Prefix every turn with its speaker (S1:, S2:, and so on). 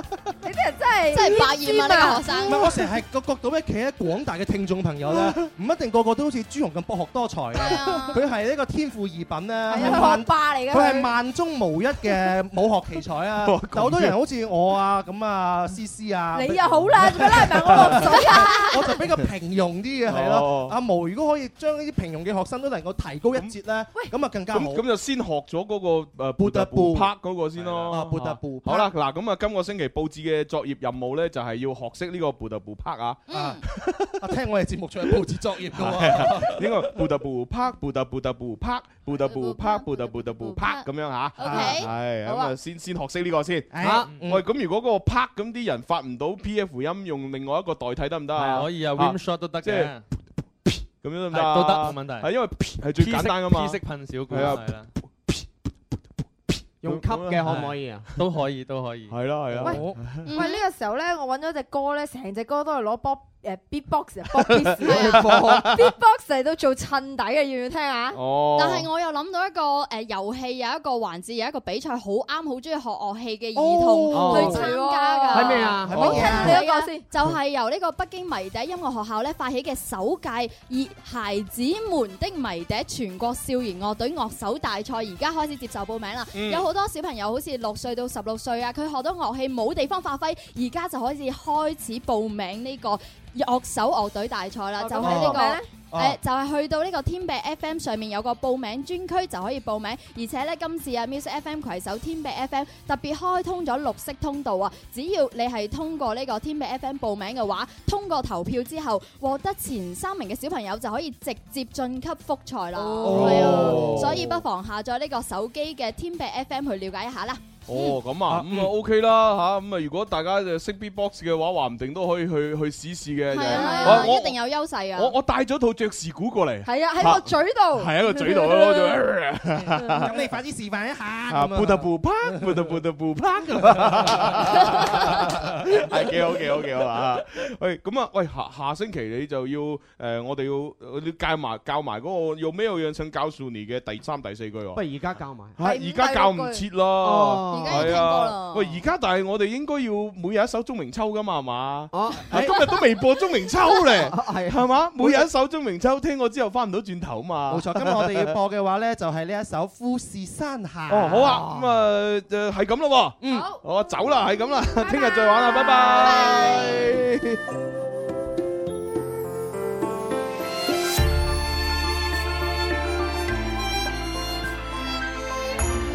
S1: 你啲人真係係
S2: 真係百厭啊呢個學
S1: 生
S3: 唔係，我成日係個角度咧，企喺廣大嘅聽眾朋友咧， 唔一定個個都好似朱紅咁博學多才啊。佢係呢個天賦異稟咧，
S1: 係啊
S3: 係
S1: 佢
S3: 萬
S1: 學霸嚟㗎
S3: 佢係
S1: 佢
S3: 萬中無一嘅武學奇才啊
S4: 哇咁樣！
S3: 但好多人好似我啊，咁啊，思思啊，
S1: 你又好啦做咩拉埋我落水啊？
S3: 我就比較平庸啲嘅係咯
S5: 哦。
S3: 阿毛如果可以將呢啲平庸嘅學生都能夠提高一截咧，咁啊更加好。
S5: 咁咁就先學咗嗰個誒布特布 part 嗰個先咯。啊，
S3: 布特布
S5: 好啦，嗱咁啊，今個星期佈置嘅作業任務咧，就係要學識呢個布特布 part 啊。
S1: 嗯
S3: 啊！聽我哋節目仲有佈置作業㗎
S5: 係
S3: 喎。
S5: 啊呢個布特布 part 布特布特布 part 布特布 part 布特布特布 part 咁樣嚇。
S3: OK
S5: 係咁
S3: 好
S5: 啊，
S3: 啊
S5: 先先學識呢個先。
S3: 哎
S5: 啊
S6: 嗯
S5: 喂，咁如果嗰個 part 咁啲人發唔到 PF 音，用另外一個代替得唔得啊？
S6: 可以啊，rim shot 都得
S5: 即係
S6: 嘅，
S5: 咁樣得唔得啊？
S6: 係都得冇問題。
S5: 係因為係最簡單噶嘛。
S6: P 式噴小管
S5: 係啊
S6: 係啦，
S7: 用吸嘅可唔可以啊？
S6: 都可以，都可以。
S5: 係啦，係
S1: 喂喂，呢個時候咧，我揾咗只歌咧，成隻歌都係攞 b o 誒 beatbox 啊 b o b beatbox 嚟到做襯
S2: 啊
S1: 底嘅，要唔要聽下？
S5: 哦
S2: 但係我又諗到一個誒遊戲，啊有一個環節，有一個比賽，好啱好中意學樂器嘅兒童
S1: 哦
S2: 去參加㗎。
S1: 係咩啊係乜嘢啊
S2: 我聽下你一
S1: 係
S2: 個
S1: 啊
S2: 先，就係由呢個北京迷笛音樂學校咧發起嘅首屆以孩子們的迷笛全國少兒樂隊樂手大賽，而家開始接受報名啦。
S8: 嗯
S2: 有好多小朋友好似六歲到十六歲啊，佢學到樂器冇地方發揮，而家就開始開始報名呢個樂手樂隊大賽啦，
S1: 哦
S2: 就
S1: 咁
S2: 喺呢
S1: 報名呢
S2: 個。誒、就係去到呢個天幣 FM 上面有個報名專區就可以報名，而且咧今次啊 Music FM 攜手天幣 FM 特別開通咗綠色通道啊！只要你係通過呢個天幣 FM 報名嘅話，通過投票之後獲得前三名嘅小朋友就可以直接晉級複賽啦，係、
S1: 哦
S5: 哦
S2: 啊！所以不妨下載呢個手機嘅天幣 FM 去了解一下啦。
S5: 哦，咁啊，
S6: 嗯
S5: 咁啊 OK 啦吓，咁啊如果大家就識 B-box 嘅話，話唔定都可以去去試試嘅。就係
S2: 係
S5: 哇
S2: 啊，
S5: 我
S2: 一定有優勢
S5: 我
S2: 啊！
S5: 我帶咗套爵士鼓過嚟。
S1: 係啊，喺個嘴度。
S5: 係喺個嘴度啊 咯，啊
S3: 咁
S5: 咁
S3: 你快啲示範一下。
S5: 啊，布特布啪，布特布特布啪咁啊， 係幾好幾好幾好啊！喂，咁啊，喂下下星期你就要誒，我哋要呃我哋教埋教埋嗰個有咩樣想教 Sunny 嘅第三第四句
S7: 不
S5: 喎。
S7: 如而家教埋。
S5: 係而家教唔切啦，
S7: 哦而家要
S6: 啊
S7: 聽歌啦
S5: 喂，而家但係我哋應該要每日一首鐘明秋噶嘛，係嘛？
S7: 哦
S5: 係今日都未播鐘明秋 咧，
S7: 啊
S3: 係
S5: 係嘛？每日一首鐘明秋，聽過之後翻唔到轉頭嘛。
S3: 冇錯，今日我哋要播嘅話咧，就係呢一首《富士山下》。
S5: 哦，好啊，咁啊，就係咁咯喎。嗯，我走啦，係咁啦，聽日再玩啦，拜拜。